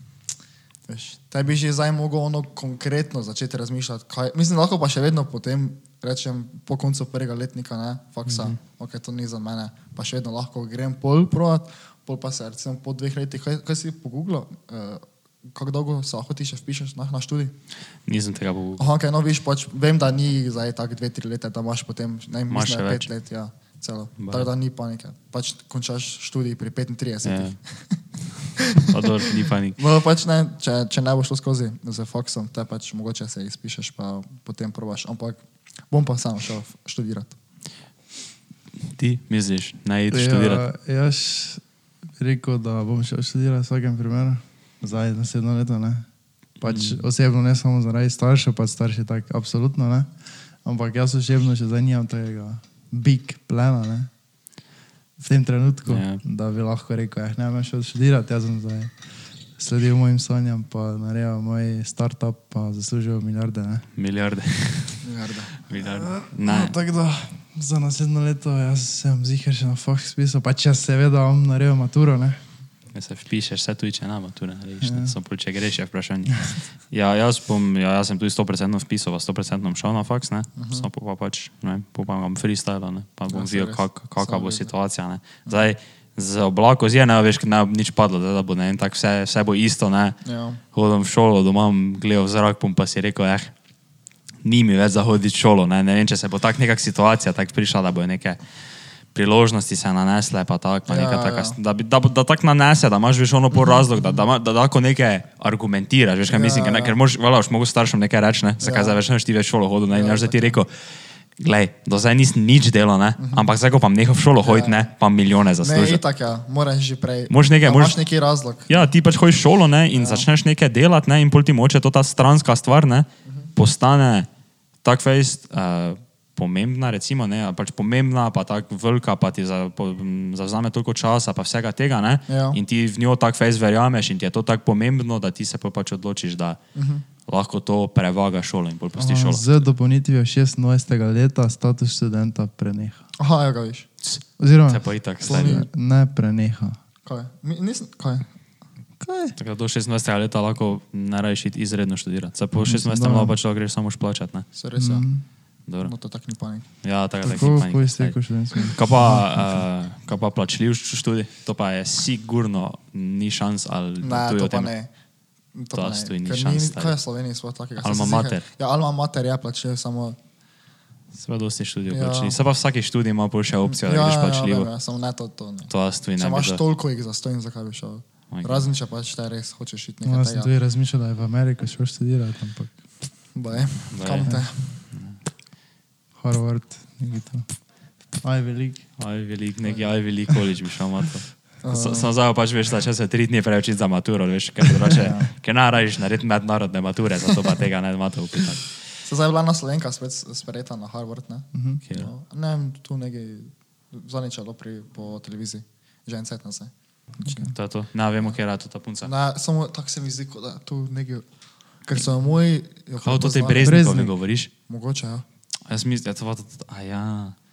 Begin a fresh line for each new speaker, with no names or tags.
Veš, te bi že zdaj mogel ono konkretno začeti razmišljati. Kaj, mislim, lahko pa še vedno potem rečem, po koncu prvega letnika, ne, faksa, mm -hmm. ok, to ni za mene, pa še vedno lahko grem pol provat, pol pa se recimo po dveh letih, kaj, kaj si pogooglil, uh, kako dolgo se lahko ti še vpišeš na, na študij?
Nisem tega pogledal.
Aha, okay, no, viš, pač, vem, da ni zdaj tako dve, tri leta, da imaš potem, ne
Imaš
mislim, da je
več.
pet let, ja, celo. Tako da ni panike. Pač končaš študij pri 35.
Ja. Pa dobro, ni panik.
No, pač ne, če, če ne bo šlo skozi z faksom, te pač mogoče se izpišeš, pa potem probaš. Ampak bom pa sam šel študirati.
Ti misliš, naj ideš študirati?
Ja, jaz bi rekel, da bom šel študirati v vsakem primeru, zdaj naslednjo leto. Ne. Pač mm. osebno ne samo zaradi staršev, pač starši tako absolutno ne. Ampak jaz osebno še zdaj nimam tega big plana. Ne. V tem trenutku,
Ja.
yeah. da bi lahko rekel, eh, ne bom šel študirati, jaz sem zdaj sledil mojim sanjam, pa naredil moj startup, pa zaslužil milijarde. Ne.
Milijarde.
Milijarde.
Milijarde.
No,
Ne,
tako da za naslednjo leto jaz sem zihar še na faks spisal, pa če seveda bom naredil maturo. Ne.
Ja, se vpišeš, vse tuji, če ne mature narediš, ne, samo pol, če greš, je vprašanje. Ja, jaz, bom, ja, jaz sem tudi 100% vpisal, pa 100% šel na faks, ne, uh -huh. samo pa pač, ne, pa bom freestyle, ne, pa bom
Ja,
ja, videl, kak,
Samo
bo
videl.
situacija, ne. Zdaj, z oblako zje, ne veš, ne bo nič padlo, da, da bo, ne, in tako vse, vse bo isto, ne.
Ja.
Hodim v šolo, doma bom gledal v zrak, bom pa si rekel, eh, ni mi več za hoditi v šolo, ne, ne vem, če se bo tak neka situacija tako prišla, da bo neke priložnosti se nanesle, pa tak, pa
Ja,
neka taka,
ja.
da, da, da tako nanese, da imaš veš ono po razlog, da, da, da lahko nekaj argumentiraš, veš kaj
Ja,
mislim, ker, ne,
ja.
ker moš, vala, mogo staršem nekaj reči, ne, zakaj
Ja.
zdaj več ne ti več šolo hodil, ne,
Ja,
jaz zdaj ti rekel, glej, do zdaj nisem nič delal, ne, ampak zdaj, ko pa nehal v šolo hoditi, ne, pa milijone
Ne,
zaslužil.
itak, ja, moraš že prej.
Moraš nekaj-
Imaš neki razlog.
Ja, ti pač hojiš v šolo ne, in ja. začneš nekaj delati, ne, in pol ti moče to ta stranska stvar ne, postane tako fejst uh, pomembna, recimo, ne, pač pomembna, pa tako velika, pa ti za, po, zavzame toliko časa, pa vsega tega, ne,
Ja.
in ti v njo tako fejst verjameš in ti je to tako pomembno, da ti se pol pač odločiš, da uh -huh. lahko to prevaga šolo in pol pustiš šolo.
Z dopolnitvijo 26. leta status študenta preneha.
Aha, ja, ga viš.
Oziroma,
Se pa itak stari.
ne preneha.
Kaj? Mi, nisem, kaj?
Kaj?
Tako da do 26. leta lahko iti izredno študirati. Se po 26.
da.
leta pač lahko greš samo šplačati, ne.
Se res, ja.
Mm.
Dobro.
No, to tak ni panik.
Ja, tako da
Tako, ko iztekel študentski.
Kaj pa, uh, kaj pa plačljiv študij? To pa je sigurno ni šans ali
Ne, to pa ne. To
To
pa ne.
stoji, ni
Ker
šans, stari.
Kaj je v Sloveniji sploh takega?
Alma mater.
Ja, alma mater je plačil samo.
Sve dosti študijev
Ja.
plačljiv. Se pa vsaki študij ima pol še opcijo, da
ja,
greš
ja,
plačljivo.
vem, ja, samo ne to, to ne.
To jaz tu
Če
ne bi.
imaš toliko jih za stojn, zakaj bi šel?
Moj bog.
Razen če pač te res hočeš iti
No,
nekaj
jaz sem tudi razmišljal, da je v Ameriki šel študirati, ampak
Baj,
Baj.
kam te?
Harvard, nekaj to. Aj, velik.
Aj, velik, neki aj velik količ bi šel mato. Sam zdaj pač veš, da če se tri dni preučiti za maturo, veš, ker drugače, ker narajiš narediti mednarodne mature, zato pa tega ne mato upitati.
Se zdaj je bila na Slovenka spet sprejeta na Harvard, ne?
Kjer?
No, ne vem, tu nekaj zaničalo pri, po televiziji, že en set nas je.
To je to. Ne vemo, kje je to ta punca.
Ne, samo tako se mi zdi, kot da tu nekaj, ker so moji... jo
Kao to te
prepoznali.
breznikov
Breznik.
ne govoriš?
Mogoče, ja.
Jaz mislim, da je to, a ja.